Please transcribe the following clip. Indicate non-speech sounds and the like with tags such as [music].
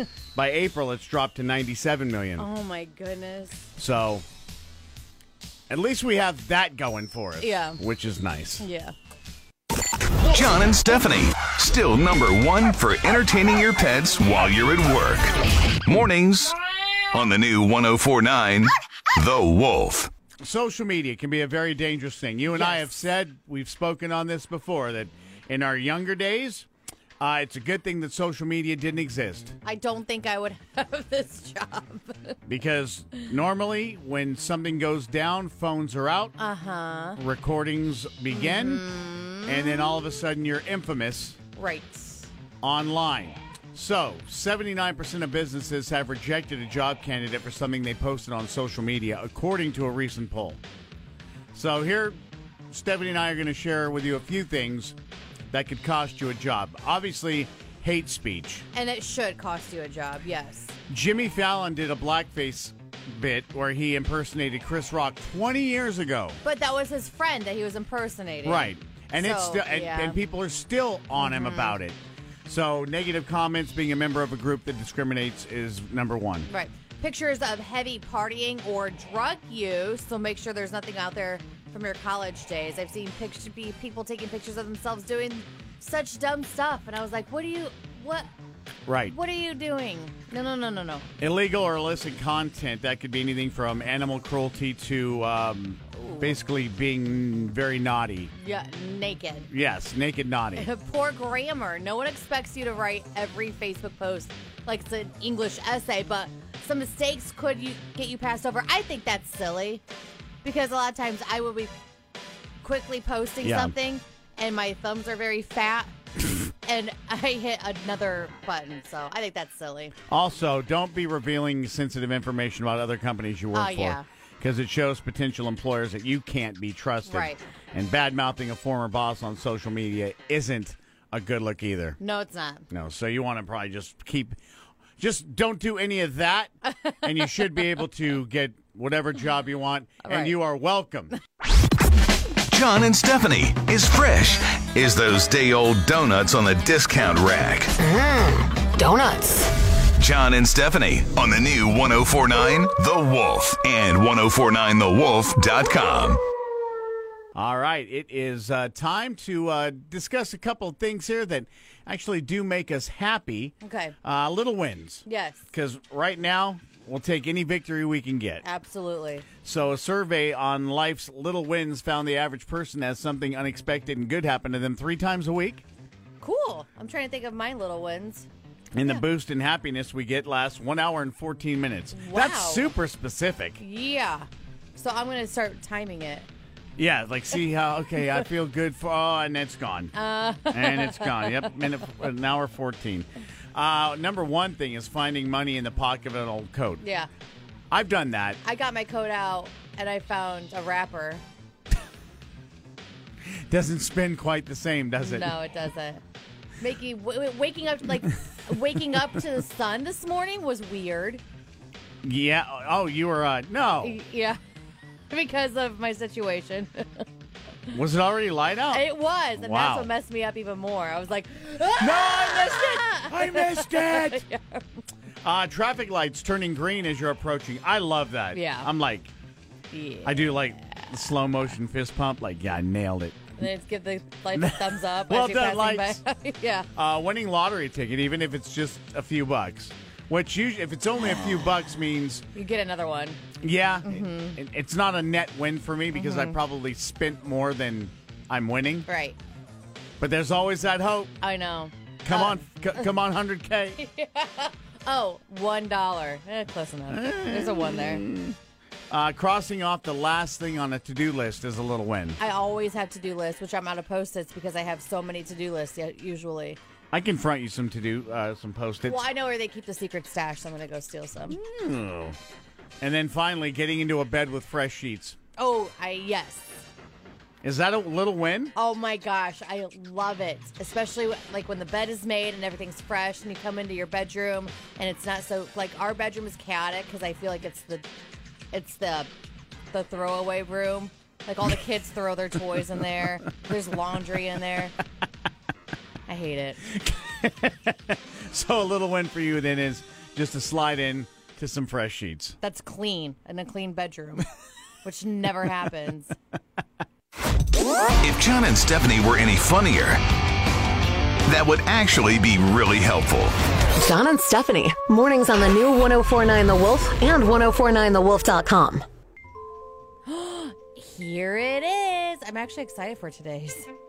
By April, it's dropped to 97 million. Oh my goodness. So at least we have that going for us. Yeah. Which is nice. Yeah. John and Stephanie, still number one for entertaining your pets while you're at work. Mornings on the new 1049 The Wolf. Social media can be a very dangerous thing. You and I Yes. have said, we've spoken on this before, that in our younger days, uh, it's a good thing that social media didn't exist. I don't think I would [laughs] have this job. Because normally, when something goes down, phones are out, Uh huh. recordings begin, and then all of a sudden you're infamous Right. online. So, 79% of businesses have rejected a job candidate for something they posted on social media, according to a recent poll. So, here, Stephanie and I are going to share with you a few things that could cost you a job. Obviously, hate speech. And it should cost you a job, yes. Jimmy Fallon did a blackface bit where he impersonated Chris Rock 20 years ago. But that was his friend that he was impersonating. Right. And it's So, still and, yeah. Mm-hmm. and people are still on him about it. So negative comments being a member of a group that discriminates is number one. Right. Pictures of heavy partying or drug use. So make sure there's nothing out there from your college days. I've seen pictures, be people taking pictures of themselves doing such dumb stuff, and I was like, "What are you? What? Right. What are you doing? No, no, no, no, no. Illegal or illicit content that could be anything from animal cruelty to um, basically being very naughty. Yeah, naked. Yes, naked [laughs] naughty. Poor grammar. No one expects you to write every Facebook post like it's an English essay, but some mistakes could you get you passed over. I think that's silly because a lot of times I will be quickly posting Yeah. something and my thumbs are very fat [laughs] and I hit another button. So I think that's silly. Also, don't be revealing sensitive information about other companies you work Oh, yeah. for. Because it shows potential employers that you can't be trusted. Right. And bad mouthing a former boss on social media isn't a good look either. No, it's not. No, so you want to probably just keep, just don't do any of [laughs] that. and you should be able to get whatever job you want. Right. And you are welcome. [laughs] John and Stephanie is fresh is those day old donuts on the discount rack. Donuts. John and Stephanie on the new 1049 The Wolf and 1049TheWolf.com. All right, it is uh, time to uh, discuss a couple of things here that actually do make us happy. Okay. Uh, little wins. Yes. Because right now, we'll take any victory we can get. Absolutely. So, a survey on life's little wins found the average person has something unexpected and good happen to them three times a week. Cool. I'm trying to think of my little ones. And the boost in happiness we get lasts one hour and 14 minutes. That's Wow. super specific. Yeah. So I'm going to start timing it. Yeah, like see how, okay, I feel good for, oh, and it's gone. Uh. [laughs] And it's gone. Yep, minute, an hour 14. Uh, number one thing is finding money in the pocket of an old coat. Yeah. I've done that. I got my coat out and I found a wrapper. Doesn't spin quite the same, does it? No, it doesn't. Making w- w- waking up like [laughs] waking up to the sun this morning was weird. Yeah. Oh, you were. Uh, no. Y- Yeah, [laughs] because of my situation, [laughs] Was it already light out? it was, and Wow. that's what messed me up even more. I was like, "Ah!" no, [laughs] I missed it. I missed it. Uh, traffic lights turning green as you're approaching. I love that. Yeah. I'm like, Yeah. I do like the slow motion fist pump. Like, yeah, I nailed it. and then just give the [laughs] lights a thumbs up. Well as you're done, passing by. [laughs] yeah, Uh, winning lottery ticket, even if it's just a few bucks. Which usually, if it's only a few bucks, means you get another one. yeah, it- it's not a net win for me because I probably spent more than I'm winning. Right. But there's always that hope. I know. Come on, c- come on, hundred k. Oh, one dollar. Eh, close enough. There's a one there. Uh, crossing off the last thing on a to-do list is a little win. I always have to do lists, which I'm out of post its because I have so many to do lists yet, usually. I can front you some to-do, uh, some post-its, Well, I know where they keep the secret stash, so I'm going to go steal some. and then finally getting into a bed with fresh sheets. Oh, I yes. Is that a little win? Oh my gosh, I love it, especially wh- like when the bed is made and everything's fresh, and you come into your bedroom and it's not so like our bedroom is chaotic because I feel like it's the it's the the throwaway room. Like all the kids throw their toys in there. There's laundry in there. I hate it. [laughs] So a little win for you then is just to slide in to some fresh sheets. That's clean in a clean bedroom, which never happens. If John and Stephanie were any funnier, that would actually be really helpful. John and Stephanie. Mornings on the new 1049 The Wolf and 1049TheWolf.com. Here it is. I'm actually excited for today's.